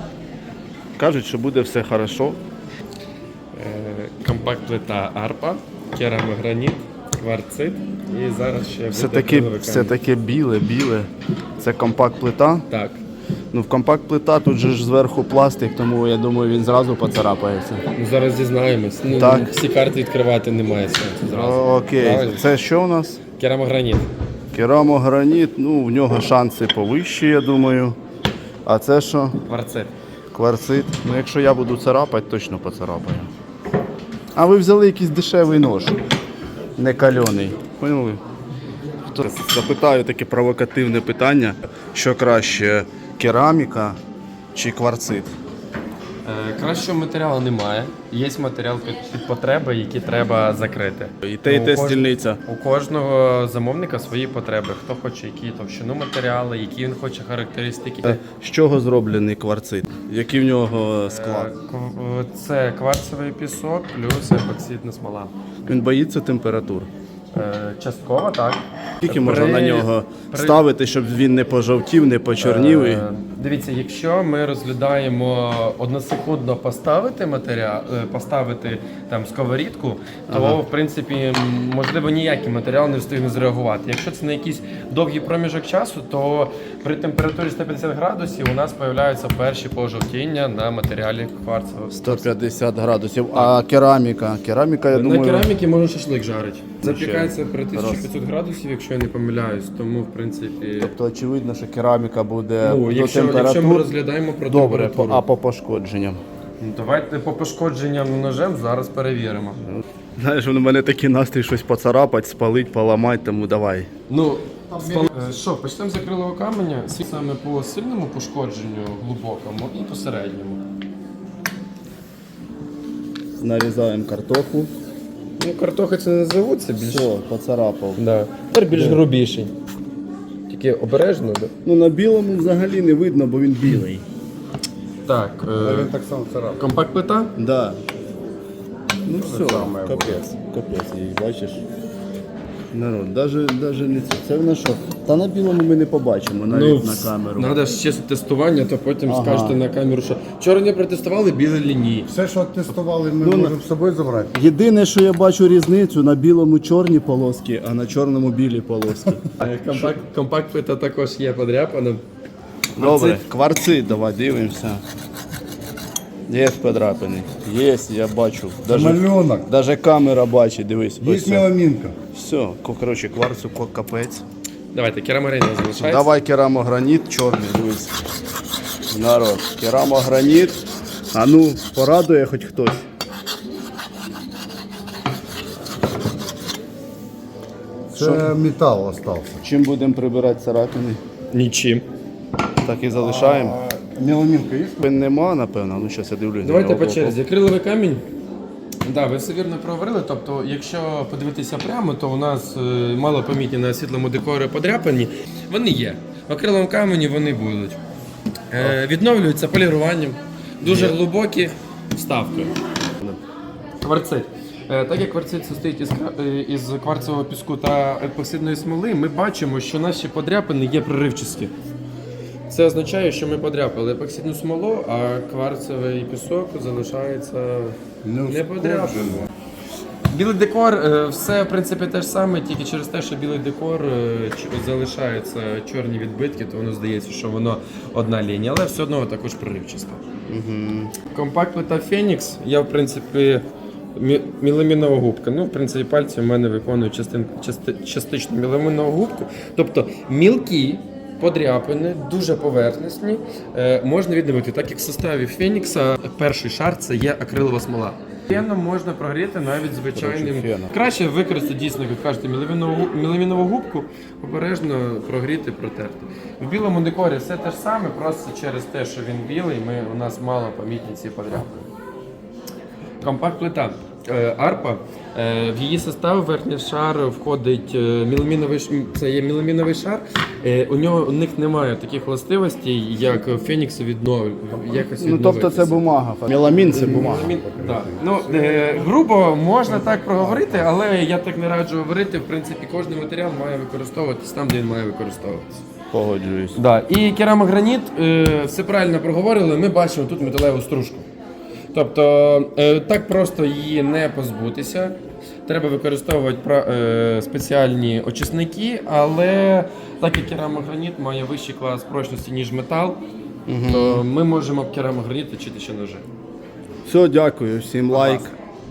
Кажуть, що буде все хорошо. Е, Компакт плита арпа, керамограніт, кварцит і зараз ще Все таке, все таке біле, біле. Це компакт-плита. Так. Ну, в компакт-плита тут же ж зверху пластик, тому я думаю, він зразу поцарапається. Ну, зараз дізнаємось. Ну, Так. Всі карти відкривати немає сенсу зразу. Окей, Правильно? це що у нас? Керамограніт. Керамограніт, ну в нього шанси повищі, я думаю. А це що? Кварцит. Кварцит. Ну якщо я буду царапати, точно поцарапаю. А ви взяли якийсь дешевий нож, не кальоний. Поняли? Хто? Запитаю таке провокативне питання, що краще кераміка чи кварцит? Е, Кращого матеріалу немає. Є матеріал під, під потреби, які треба закрити. І те, і Ну, те стільниця. У кожного замовника свої потреби. Хто хоче які товщину матеріалу, які він хоче характеристики. З чого зроблений кварцит? Який в нього Е, склад? Це кварцевий пісок плюс епоксидна смола. Він боїться температур. Е, Частково так. Скільки можна на нього при- ставити, щоб він не пожовтів, не почорнів? і- Е, Дивіться, якщо ми розглядаємо односекундно поставити матеріал, е, поставити там сковорідку, то в принципі можливо ніякий матеріал не встигне зреагувати. Якщо це на якийсь довгий проміжок часу, то при температурі 150 градусів у нас з'являються перші пожовтіння на матеріалі кварцевого. 150 градусів. А кераміка? Кераміка, я на думаю. кераміки можна шашлик жарити. Запікається при раз. 1500 градусів, якщо я не помиляюсь. Тому в принципі. Тобто очевидно, що кераміка буде Ну, до якщо, якщо ми розглядаємо про Добре, температуру. а по пошкодженням. Ну, Давайте по пошкодженням ножем зараз перевіримо. Знаєш, у мене такий настрій щось поцарапати, спалить, поламати, тому давай. Ну, спал- Е, що, почнемо з акрилового каменя. Сі- Саме по сильному пошкодженню глибокому і по середньому. Нарізаємо картоху. Ну, картохи це не назовуть, це більш. Все, поцарапав. Да. Тепер більш грубіший. Тільки обережно, да? Ну на білому взагалі не видно, бо він білий. Так, е, Так само царапає. компакт плита. Да. Ну все, саме капець, капець, її бачиш. Народ, даже, даже не це. Це в нас що? Та на білому ми не побачимо навіть на камеру. Треба ж чесно тестування, то потім Ага. скажете на камеру, що чорні протестували, білі лінії. Все, що тестували, ми Ну, можемо з собою забрати. Єдине, що я бачу різницю на білому чорні полоски, а на чорному білі полоски. Компакт, компакт також є подряпана. Добре, кварцит, давай дивимося. Є подрапини. Є, я бачу. Даже, Малюнок. даже камера бачить, дивись. Є ось це. Все, коротше, кварцу ко- капець. Давайте, керамарина залишається. Давай керамограніт чорний, дивись. Народ, керамограніт. А ну, порадує хоч хтось. Це метал остався. Чим будемо прибирати царапини? Нічим. Так і залишаємо. Меламінка є? Нема, напевно. Ну, зараз я дивлюсь. Давайте по черзі. Акриловий камінь. Да, ви все вірно проговорили. Тобто, якщо подивитися прямо, то у нас е, мало помітні на світлому декорі подряпані. Вони є. В акриловому камені вони будуть. Е, відновлюються поліруванням. Дуже глибокі вставкою. Кварцит. Е, Так як кварцит состоїть із, кра- е, із кварцевого піску та епоксидної смоли, ми бачимо, що наші подряпини є проривчасті. Це означає, що ми подряпали епоксидну смолу, а кварцевий пісок залишається не подряпаним. Білий декор, е, все в принципі те ж саме, тільки через те, що білий декор е, залишаються чорні відбитки, то воно здається, що воно одна лінія, але все одно також проривчаста. Компакт плита Фенікс, я в принципі мі- міламінова губка. Ну, в принципі, пальці у мене виконують частин, части, частично міламінову губку. Тобто мілкі. Подряпини, дуже поверхностні, е, можна відновити, так як в составі Фенікса перший шар це є акрилова смола. Феном можна прогріти навіть звичайним. Краще використати дійсно, як кажете, міламінову губку, обережно прогріти, протерти. В білому декорі все те ж саме, просто через те, що він білий, ми, у нас мало помітні ці подряпини. Компакт плита. Е, арпа. Е, В її состав верхній шар входить е, меламіновий це є меламіновий шар. У нього у них немає таких властивостей, як Феніксу віднов... якось Ну тобто це бумага. Меламін це бумага. Меламін- да. Ну, грубо можна так проговорити, але я так не раджу говорити. В принципі, кожен матеріал має використовуватись там, де він має використовуватися. Погоджуюсь. Да. І керамограніт, все правильно проговорили, ми бачимо тут металеву стружку. Тобто е, так просто її не позбутися. Треба використовувати е, спеціальні очисники, але так як керамограніт має вищий клас прочності, ніж метал, то ми можемо керамограніт точити ще ножи. Все, дякую, всім лайк.